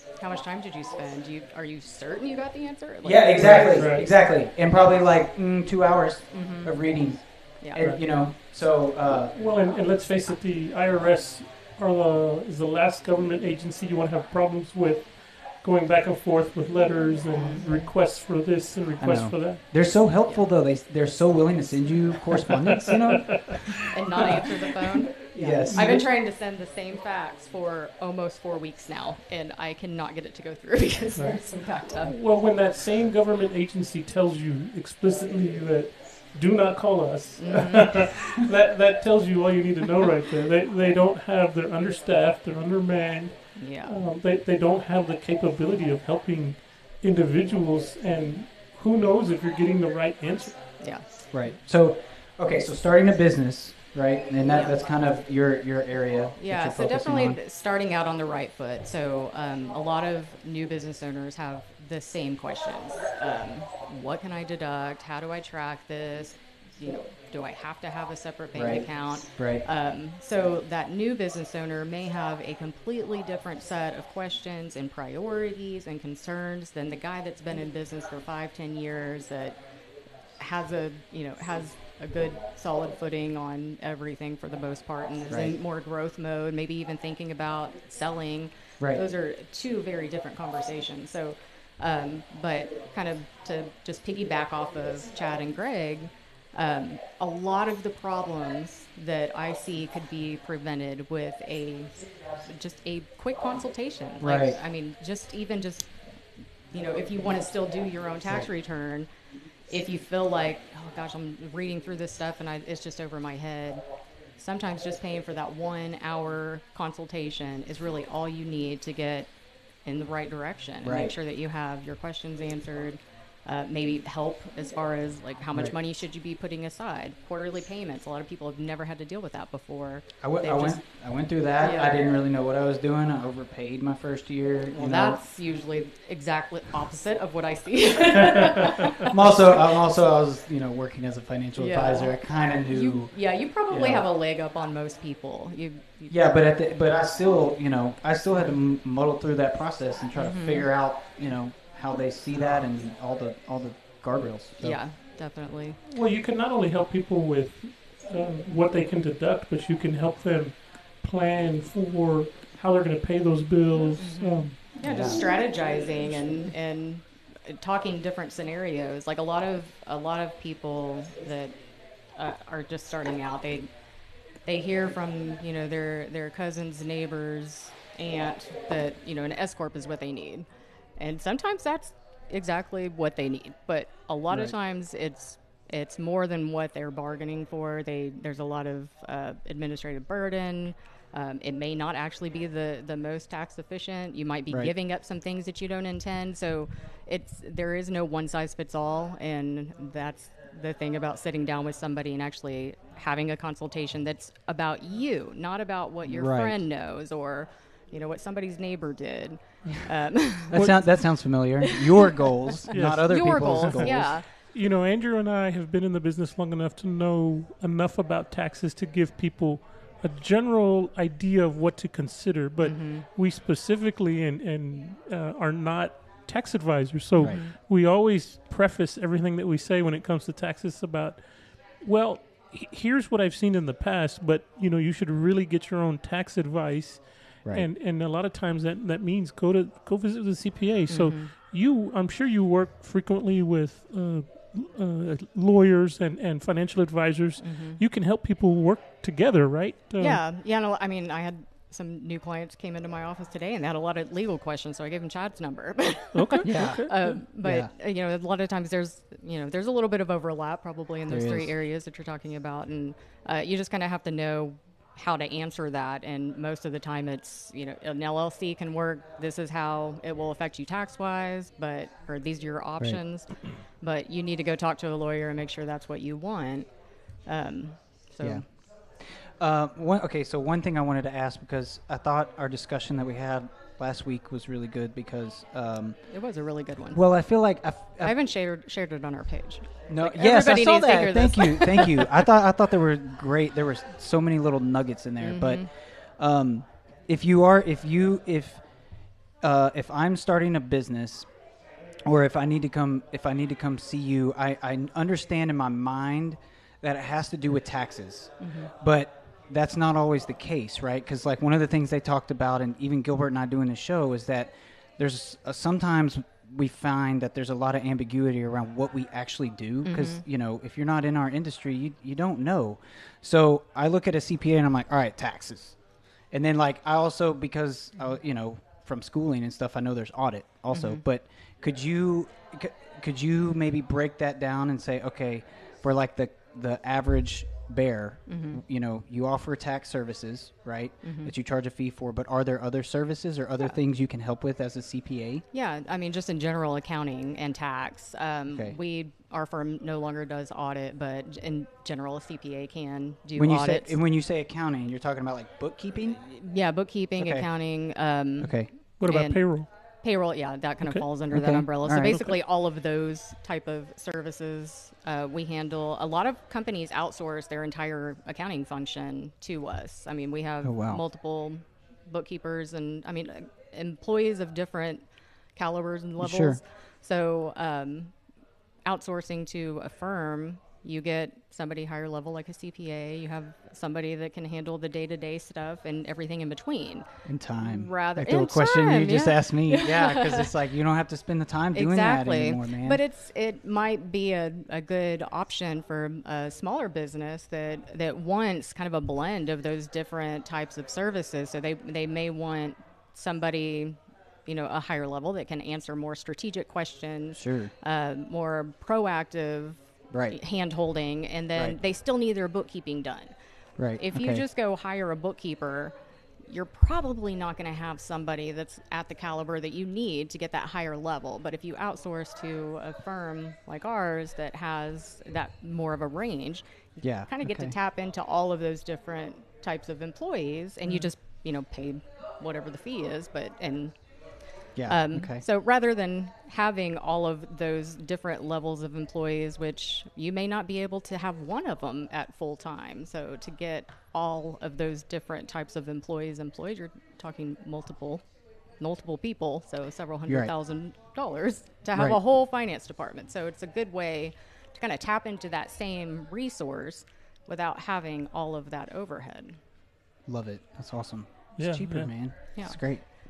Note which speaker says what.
Speaker 1: how much time did you spend? Do you, are you certain you got the answer? Like,
Speaker 2: Yeah, exactly,
Speaker 3: Right, right.
Speaker 2: exactly, and probably like mm, two hours
Speaker 1: mhm,
Speaker 2: of reading,
Speaker 1: yeah.
Speaker 2: and you know, so uh,
Speaker 3: Well, and, and let's face it, the IRS are the, is the last government agency you want to have problems with, going back and forth with letters and requests for this and requests for that.
Speaker 2: they're so helpful though. They they're so willing to send you correspondence, you know.
Speaker 1: and not answer the phone.
Speaker 2: Yes.
Speaker 1: I've been trying to send the same fax for almost four weeks now, and I cannot get it to go through because
Speaker 3: Right.
Speaker 1: there's some backed up.
Speaker 3: Well, when that same government agency tells you explicitly that do not call us,
Speaker 1: Mhm.
Speaker 3: that that tells you all you need to know right there. They they don't have they're understaffed, they're undermanned.
Speaker 1: Yeah.
Speaker 3: Um, they they don't have the capability of helping individuals, and who knows if you're getting the right answer.
Speaker 1: Yeah.
Speaker 2: Right. So, okay. So starting a business, right, and that
Speaker 1: Yeah.
Speaker 2: that's kind of your your area.
Speaker 1: Yeah, so definitely
Speaker 2: on.
Speaker 1: starting out on the right foot. So um, a lot of new business owners have the same questions. Um, what can I deduct? How do I track this? You know, do I have to have a separate bank
Speaker 2: Right.
Speaker 1: account?
Speaker 2: Right.
Speaker 1: Um, so that new business owner may have a completely different set of questions and priorities and concerns than the guy that's been in business for five, ten years that has a you know has a good solid footing on everything for the most part and is
Speaker 2: Right.
Speaker 1: in more growth mode, maybe even thinking about selling.
Speaker 2: Right.
Speaker 1: Those are two very different conversations. So, um, but kind of to just piggyback off of Chad and Greg, um, a lot of the problems that I see could be prevented with a just a quick consultation. Like,
Speaker 2: Right.
Speaker 1: I mean, just even just you know, if you want to still do your own tax return, if you feel like, oh gosh, I'm reading through this stuff and I, it's just over my head, sometimes just paying for that one hour consultation is really all you need to get in the right direction and
Speaker 2: Right.
Speaker 1: make sure that you have your questions answered. Uh, maybe help as far as like how much
Speaker 2: Right.
Speaker 1: money should you be putting aside quarterly payments a lot of people have never had to deal with that before
Speaker 2: I went. I
Speaker 1: just-
Speaker 2: went. I went through that.
Speaker 1: Yeah.
Speaker 2: I didn't really know what I was doing. I overpaid my first year.
Speaker 1: well
Speaker 2: you know.
Speaker 1: that's usually exactly opposite of what i see
Speaker 2: I'm also. I'm also. I was. You know, working as a financial
Speaker 1: Yeah.
Speaker 2: advisor. I kind of knew.
Speaker 1: you yeah you probably
Speaker 2: Yeah.
Speaker 1: have a leg up on most people you, you
Speaker 2: Yeah, but at the, but I still, you know, I still had to muddle through that process and try
Speaker 1: Mhm.
Speaker 2: to figure out, you know, how they see that and all the all the guardrails. So,
Speaker 1: yeah definitely
Speaker 3: Well, you can not only help people with uh, what they can deduct, but you can help them plan for how they're going to pay those bills. Um,
Speaker 1: Yeah, just strategizing and and talking different scenarios. Like a lot of a lot of people that uh, are just starting out, they they hear from you know their their cousins, neighbors, aunt that you know an S corp is what they need, and sometimes that's exactly what they need. But a lot
Speaker 2: Right.
Speaker 1: of times it's it's more than what they're bargaining for. They there's a lot of uh, administrative burden. Um, it may not actually be the, the most tax efficient. You might be
Speaker 2: Right.
Speaker 1: giving up some things that you don't intend. So it's there is no one size fits all, and that's the thing about sitting down with somebody and actually having a consultation that's about you, not about what your
Speaker 2: Right.
Speaker 1: friend knows or you know what somebody's neighbor did. Um,
Speaker 2: that sounds that sounds familiar. Your goals,
Speaker 3: Yes.
Speaker 2: not other
Speaker 1: your
Speaker 2: people's
Speaker 1: goals,
Speaker 2: goals.
Speaker 1: yeah.
Speaker 3: you know, Andrew and I have been in the business long enough to know enough about taxes to give people a general idea of what to consider, but
Speaker 1: Mhm.
Speaker 3: we specifically and, and uh, are not tax advisors. So
Speaker 2: Right.
Speaker 3: we always preface everything that we say when it comes to taxes about, well, here's what I've seen in the past, but you know, you should really get your own tax advice.
Speaker 2: Right.
Speaker 3: And and a lot of times that, that means go to go visit the CPA. So
Speaker 1: Mhm.
Speaker 3: you, I'm sure you work frequently with uh, uh, lawyers and, and financial advisors.
Speaker 1: Mhm.
Speaker 3: You can help people work together, right? Uh,
Speaker 1: Yeah, yeah. No, I mean, I had some new clients came into my office today, and they had a lot of legal questions, so I gave them Chad's number.
Speaker 3: Okay.
Speaker 2: Yeah.
Speaker 3: okay.
Speaker 1: uh, but
Speaker 2: Yeah.
Speaker 1: uh, you know, a lot of times there's you know there's a little bit of overlap probably in those
Speaker 2: There
Speaker 1: three
Speaker 2: is.
Speaker 1: areas that you're talking about, and uh, you just kind of have to know how to answer that. And most of the time, it's you know an LLC can work. This is how it will affect you tax wise, but or these are your options. But you need to go talk to a lawyer and make sure that's what you want. Um, so
Speaker 2: Yeah. Uh, one, okay, so one thing I wanted to ask because I thought our discussion that we had last week was really good because, um,
Speaker 1: it was a really good one.
Speaker 2: well, I feel like I, f- I
Speaker 1: haven't shared shared it on our page.
Speaker 2: No,
Speaker 1: Like,
Speaker 2: yes, I saw that. Thank you, thank you. I thought I thought there were great. There were so many little nuggets in there. But
Speaker 1: Mhm.
Speaker 2: um, if you are, if you, if uh, if I'm starting a business, or if I need to come, if I need to come see you, I, I understand in my mind that it has to do with taxes, but that's not always the case, right? Because like one of the things they talked about, and even Gilbert and I doing the show, is that there's uh, sometimes we find that there's a lot of ambiguity around what we actually do because mm-hmm. you know if you're not in our industry you, you don't know. So i look at a cpa and i'm like all right taxes. And then like i also because I, you know from schooling and stuff i know there's audit also mm-hmm. but could you could you maybe break that down and say okay for like the the average bear you know you offer tax services right that you charge a fee for but are there other services or other things you can help with as a cpa
Speaker 1: Yeah, I mean, just in general, accounting and tax. Um,
Speaker 2: Okay.
Speaker 1: We our firm no longer does audit, but in general, a CPA can do
Speaker 2: when you
Speaker 1: audits.
Speaker 2: say and when you say accounting you're talking about like bookkeeping
Speaker 1: yeah, bookkeeping,
Speaker 2: Okay.
Speaker 1: accounting. Um,
Speaker 2: okay
Speaker 3: What about
Speaker 1: And-
Speaker 3: payroll?
Speaker 1: Payroll, yeah, that kind
Speaker 3: Okay.
Speaker 1: of falls under
Speaker 2: Okay.
Speaker 1: that umbrella.
Speaker 2: All
Speaker 1: so
Speaker 2: right.
Speaker 1: basically, all of those type of services uh, we handle. A lot of companies outsource their entire accounting function to us. I mean, we have
Speaker 2: Oh, wow.
Speaker 1: multiple bookkeepers and I mean uh, employees of different calibers and levels.
Speaker 2: Sure.
Speaker 1: So um, outsourcing to a firm, you get somebody higher level like a CPA. You have somebody that can handle the day to day stuff and everything in between.
Speaker 2: in time
Speaker 1: Rather-
Speaker 2: like the
Speaker 1: in
Speaker 2: question you
Speaker 1: time,
Speaker 2: just
Speaker 1: yeah.
Speaker 2: asked me yeah because it's like you don't have to spend the time doing
Speaker 1: exactly.
Speaker 2: that anymore man
Speaker 1: But it's it might be a, a good option for a smaller business that that wants kind of a blend of those different types of services. So they they may want somebody, you know, a higher level that can answer more strategic questions,
Speaker 2: sure
Speaker 1: uh, more proactive
Speaker 2: Right.
Speaker 1: hand holding, and then
Speaker 2: Right.
Speaker 1: they still need their bookkeeping done.
Speaker 2: right
Speaker 1: If you just go hire a bookkeeper, you're probably not going to have somebody that's at the caliber that you need to get that higher level. But if you outsource to a firm like ours that has that more of a range, you
Speaker 2: Yeah,
Speaker 1: kind of get
Speaker 2: okay.
Speaker 1: to tap into all of those different types of employees, and
Speaker 2: Mm-hmm.
Speaker 1: you just you know pay whatever the fee is, but and
Speaker 2: yeah
Speaker 1: um,
Speaker 2: okay
Speaker 1: So rather than having all of those different levels of employees, which you may not be able to have one of them at full time, so to get all of those different types of employees employed, you're talking multiple, multiple people, so several
Speaker 2: You're
Speaker 1: hundred
Speaker 2: right.
Speaker 1: thousand dollars to have a whole finance department. So it's a good way to kind of tap into that same resource without having all of that overhead.
Speaker 2: love it that's awesome it's
Speaker 3: Yeah,
Speaker 2: cheaper
Speaker 3: yeah.
Speaker 2: man
Speaker 1: Yeah.
Speaker 2: it's great